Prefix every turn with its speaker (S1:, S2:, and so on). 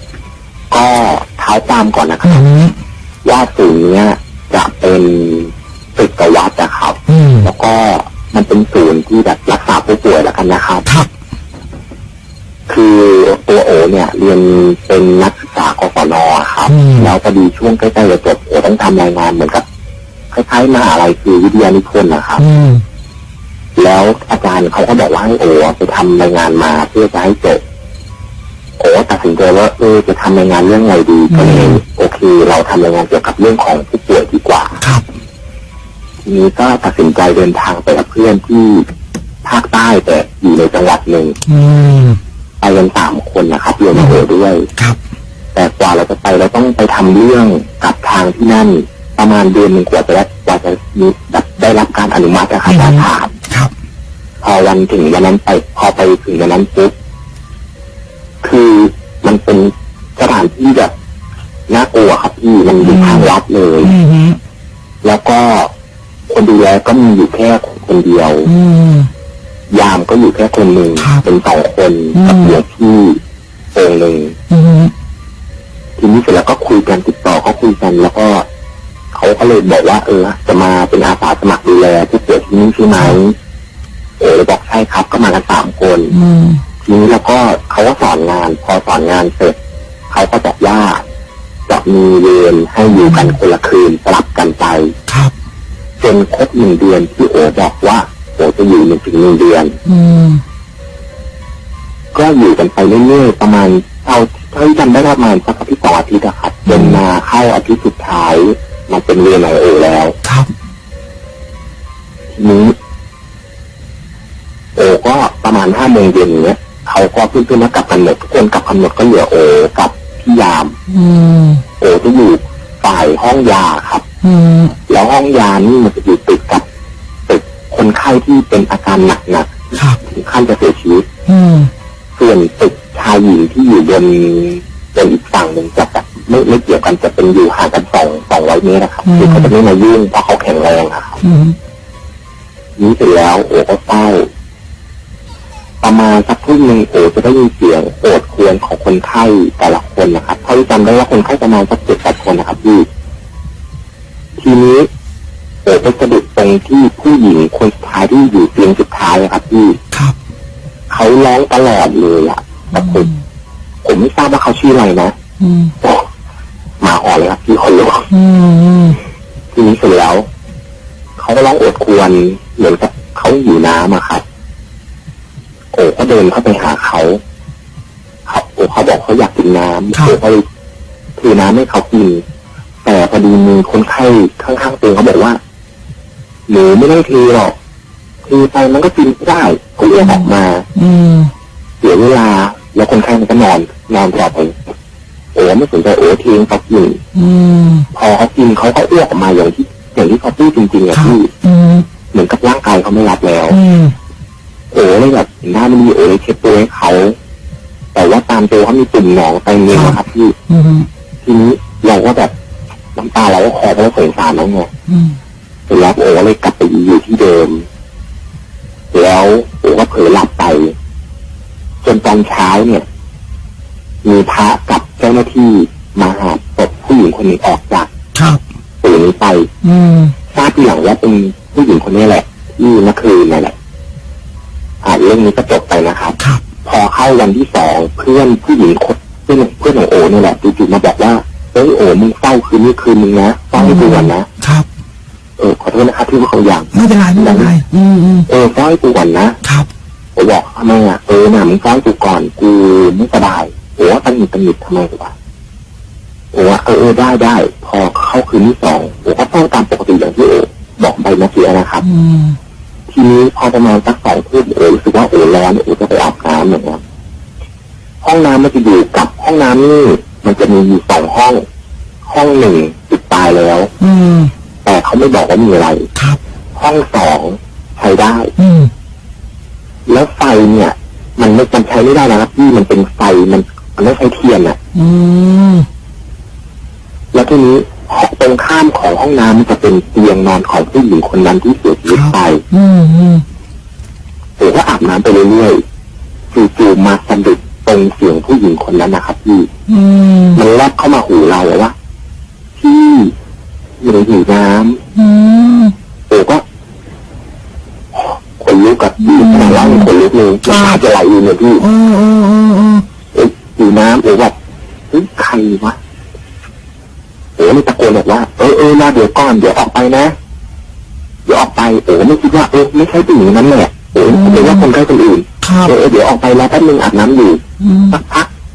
S1: ก็เท้าตามก่อนนะค
S2: อื
S1: รับ
S2: ม
S1: ว่าศูนย์เนี้ยจะเป็นตึกวัดนะครับ
S2: อืม
S1: แล้วก็มันเป็นศูนย์ที่แบบรักษาผู้ป่วยแล้วกันนะครับ
S2: ครับ
S1: คือตัวโอเนี่ยเรียนเป็นนักศึกษากศนครับ
S2: อืม
S1: แล้วพอดีช่วงใกล้ๆจะจบโอต้องทำรายงานเหมือนกับคล้ายๆมหาอะไรคือวิทยานิพนธ์นะครับ
S2: อืม
S1: แล้วอาจารย์เขาก็บอกว่าให้โอไปทำรายงานมาเพื่อจะให้จบ โอตัดสินใจว่าเออจะทำรายงานเรื่องอะไรดีก็เลยโอเค เราทำรายงานเกี่ยวกับเรื่องของผู้ป่วยดีกว่า
S2: ครับ
S1: ทีนี้ก็ตัดสินใจเดินทางไปกับเพื่อนที่ภาคใต้แต่อยู่ในจังหวัดหนึ่ง
S2: อืม
S1: ไปกันสามคนนะครับรวมมาโอด้วย
S2: ครับ
S1: แต่กว่าเราจะไปเราต้องไปทำเรื่องกับทางที่นั่น ประมาณเดือนหนึ่งกว่าจะได้กว่าจะมีแบบได้รับการอนุมัตินะครับ
S2: อืม
S1: อาถาม
S2: ครับ
S1: พอวันถึงวันนั้นไป พอไปถึงวันนั้นปุ๊บ คือมันเป็นสถานที่แบบน่ากลัวครับพี่มันอยู่ทางวัดเลย
S2: อืม
S1: แล้วก็คนดูแลก็มีอยู่แค่คนเดียว
S2: อืม
S1: ยามก็อยู่แค่คนหนึ่ง
S2: ครับ
S1: เป็นสองคน
S2: อืม
S1: กับหลวงพี่องค์หนึ่ง
S2: อืม
S1: ทีนี้เสร็จแล้วก็คุยกันติดต่อก็คุยกัน แล้วก็เขาก็เลยบอกว่า เออ จะมาเป็นอาสาสมัครดูแลผู้ป่วยที่นี่ใช่ไหมเออเลยบอกใช่ครับ ก็มากันสามคน
S2: อืม
S1: ทีนี้แล้วก็ เขาก็สอนงาน พอสอนงานเสร็จเขาก็บอกว่าจะมีเวรให้อยู่กันคนละคืนสลับกันไป
S2: ครับ
S1: จนครบหนึ่งเดือนที่โอบอกว่าโอจะอยู่หนึ่งถึงหนึ่งเดือน
S2: อืม
S1: ก็อยู่กันไปเรื่อยๆประมาณเอาเท่าที่จำได้ประมาณสักอาทิตย์สองอาทิตย์อะครับจนมาเข้าอาทิตย์สุดท้าย มันเป็นเวรของโอแล้ว
S2: ครับ
S1: ทีนี้โอก็ประมาณห้าโมงเย็นเนี้ย เขาก็เพื่อนๆมากลับกันหมดทุกคนกลับกันหมดก็เหลือโอกับพี่ยาม
S2: อืม
S1: โอจะอยู่ฝ่ายห้องยาครับ
S2: อืม
S1: แล้วห้องยานี่มันจะอยู่ติดกับตึกคนไข้ที่เป็นอาการหนัก
S2: ครับ
S1: ๆถึงขั้นจะเสียชีวิต
S2: อืม
S1: ส่วนตึกชายหญิงที่อยู่บนบนอีกฝั่งหนึ่งจะแบบไม่ไม่เกี่ยวกันจะเป็นอยู่ห่างกันสองสองร้อยเมตรนะครับคือเขาจะไม่มายุ่งเพราะเขาแข็งแรงอะครับ
S2: อืม
S1: นี้เสร็จแล้วโอก็เศร้า ประมาณสักทุ่มหนึ่งโอจะได้ยินเสียงโอดครวญของคนไข้แต่ละคนนะครับเท่าที่จำได้ว่าคนไข้ประมาณสักเจ็ดแปดคนนะครับพี่ทีนี้โอไปสะดุดตรงที่ผู้หญิงคนสุดท้ายที่อยู่เตียงสุดท้ายอะครับพี่
S2: ครับ
S1: เขาร้องตลอดเลยอะแต่ผมผมไม่ทราบว่าเขาชื่ออะไรนะ
S2: อืม
S1: โอ้หมาอ่อนเลยครับพี่คนลุก
S2: อืม
S1: ทีนี้เสร็จแล้วเขาก็ร้องโอดครวญเหมือนกับเขาอยู่น้ำอะครับ โอ้ก็เดินเข้าไปหาเขาเขาโอ้เขาบอกเขาอยากกินน้ำโอ้ก็เลยถือน้ำให้เขากิน แต่พอดีมีคนไข้ข้างๆเตียงเขาบอกว่าหนูไม่ต้องเทหรอกเทไปมันก็กินไม่ได้ก็เรียกออกมา
S2: อืม
S1: เสียเวลา แล้วคนไข้มันก็นอน นอนต่อไปโอ้ไม่สนใจโอ้ทิ้งเขากิน
S2: อืม
S1: พอเขากินเขาก็อ้วกออกมาอย่างที่อย่างที่เขาพูดจริงๆอะ
S2: ครับ
S1: พี่
S2: อืม
S1: เหมือนกับร่างกายเขาไม่รับแล้ว
S2: อืม
S1: โอ้เลยแบบเห็นหน้ามันมีโอ้เลยเช็ดตัวให้เขา แต่ว่าตามตัวเขามีตุ่มหนองเต็มเลยนะครับพี่
S2: อืม
S1: ทีนี้เราก็แบบน้ำตาเราก็คลอเพราะว่าสงสารแล้วไง วันที่สองเพื่อนผู้หญิงคนเพื่อนเพื่อนของโอนี่แหละจู่ๆมาบอกว่าเฮ้ยโอมึงเฝ้าคืนนี้คืนนึงนะเฝ้าให้กูก่อนนะครับ เออขอโทษนะครับที่ว่าเขาอย่าง
S2: ไม่เป็นไรไม่เป็นไรอืมอืม
S1: เออเฝ้าให้กูก่อนนะครับโอบอกทำไมอะเออน่ะมึงเฝ้าให้กูก่อนกูไม่สบายโอว่าตันหงิดตันหงิดทำไมกูวะโอว่าเออเออได้ได้ พอเข้าคืนที่สองโอก็เฝ้าตามปกติอย่างที่โอบอกไปเมื่อกี้นะครับ
S2: อืม
S1: ทีนี้พอประมาณสักสองทุ่มโอ้รู้สึกว่าโอ้ร้อนโอ้จะไปอาบน้ำอย่างเงี้ย ห้องน้ำมันจะอยู่กับห้องน้ำนี่มันจะมีอยู่สองห้อง ห้องหนึ่งปิดตายแล้ว
S2: อืม
S1: แต่เขาไม่บอกว่ามีอะไร
S2: ครับ
S1: ห้องสองใช้ได้
S2: อืม
S1: แล้วไฟเนี่ย มันไม่มันใช้ไม่ได้นะครับพี่มันเป็นไฟมันมันไม่ใช้เทียนอะ
S2: อืม
S1: แล้วทีนี้ตรงข้ามของห้องน้ำมันจะเป็นเตียงนอนของผู้หญิงคนนั้นที่เสียชีวิตไป
S2: อืมอืม
S1: ผมก็อาบน้ำไปเรื่อยๆจู่ๆมาสะดุดตร งเป็นเสียงผู้หญิงคนนั้นนะครับพี่
S2: อืม
S1: มันแลบเข้ามาหูเราว่าพี่หนูหิวน้
S2: อืมำ
S1: โอ้ก็ขนลุกกับพี่ขนาดเล่ายังขนลุกเลยน้ำตาจะไหลอยู่เนี่ยพี่
S2: โอ้โอ้โอ้โอ้
S1: เอ้ยหิวน้ำโอ้แบบเฮ้ยใครวะโอ้นี่ตะโกนบอกว่าเออเออรอเดี๋ยวก่อนเดี๋ยวออกไปนะเดี๋ยวออกไปโอ้ไม่คิดว่าเออไม่ใช่ผู้หญิงนั้นแหละโอ้คิดว่าคนใกล้คนอื่น
S2: ครับ
S1: เออเออเดี๋ยวออกไปแล้วแป๊บนึงอาบน้ำอยู่
S2: อืม
S1: สักพัก